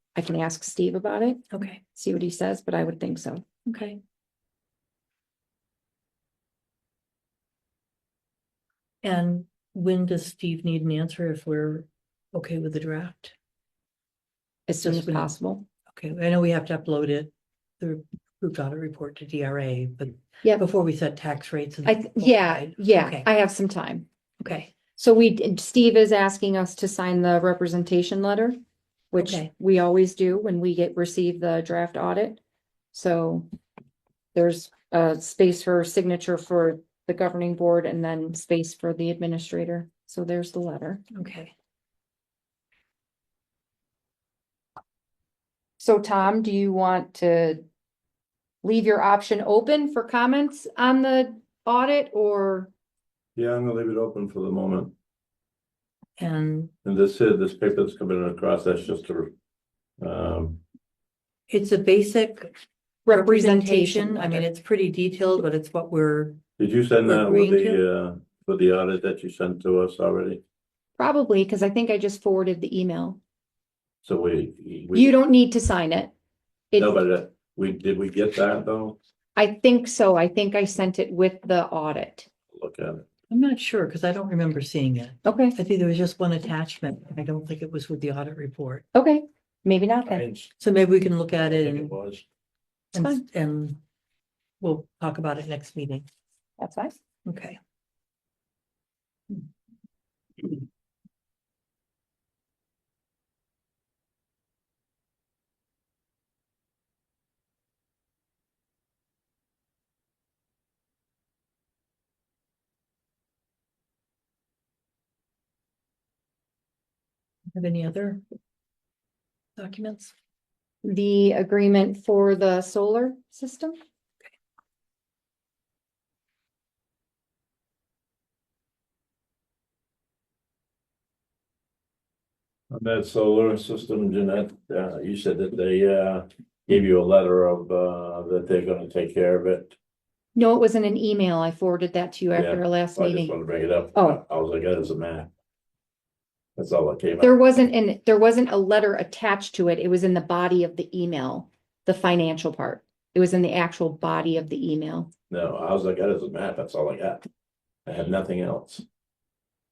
I can ask Steve about it, okay, see what he says, but I would think so. okay. And when does Steve need an answer if we're okay with the draft? As soon as Yes, ma'am. possible. Okay, I know we have to upload it, the approved audit report to DRA, but Yeah. before we set tax rates. and I, th- yeah, override. yeah, Okay, I have some time. Okay, So we, and Steve is asking us to sign the representation letter, which Okay. we always do when we get, receive the draft audit. So there's a space for signature for the governing board and then space for the administrator. So there's the letter. okay. So Tom, do you want to leave your option open for comments on the audit or? Yeah, I'm gonna leave it open for the moment. And And this here, this paper that's coming across, that's just a. Um, it's a basic representation. I mean, it's pretty detailed, but it's what we're, did you send that with Agreeing to? the, uh, with the audit that you sent to us already? Probably, because I think I just forwarded the email. So we. we- You don't need to sign it. It, No, but uh, we, did we get that though? I think so. I think I sent it with the audit. Look at it. I'm not sure, because I don't remember seeing it. Okay, I think there was just one attachment. I don't think it was with the audit report. okay, maybe not then. So maybe we can look at it and, was. and, and we'll talk about it next meeting. That's fine. Okay. Have any other documents? The agreement for the solar system? On that solar system, Jeanette, uh, you said that they, uh, gave you a letter of, uh, that they're gonna take care of it. No, it wasn't an email. I forwarded that to you after Yeah, our last I just meeting. wanna bring it up. Oh. I was like, that is a map. That's all that came. up. There wasn't an, there wasn't a letter attached to it. It was in the body of the email, the financial part. It was in the actual body of the email. No, I was like, that is a map, that's all I got. I have nothing else.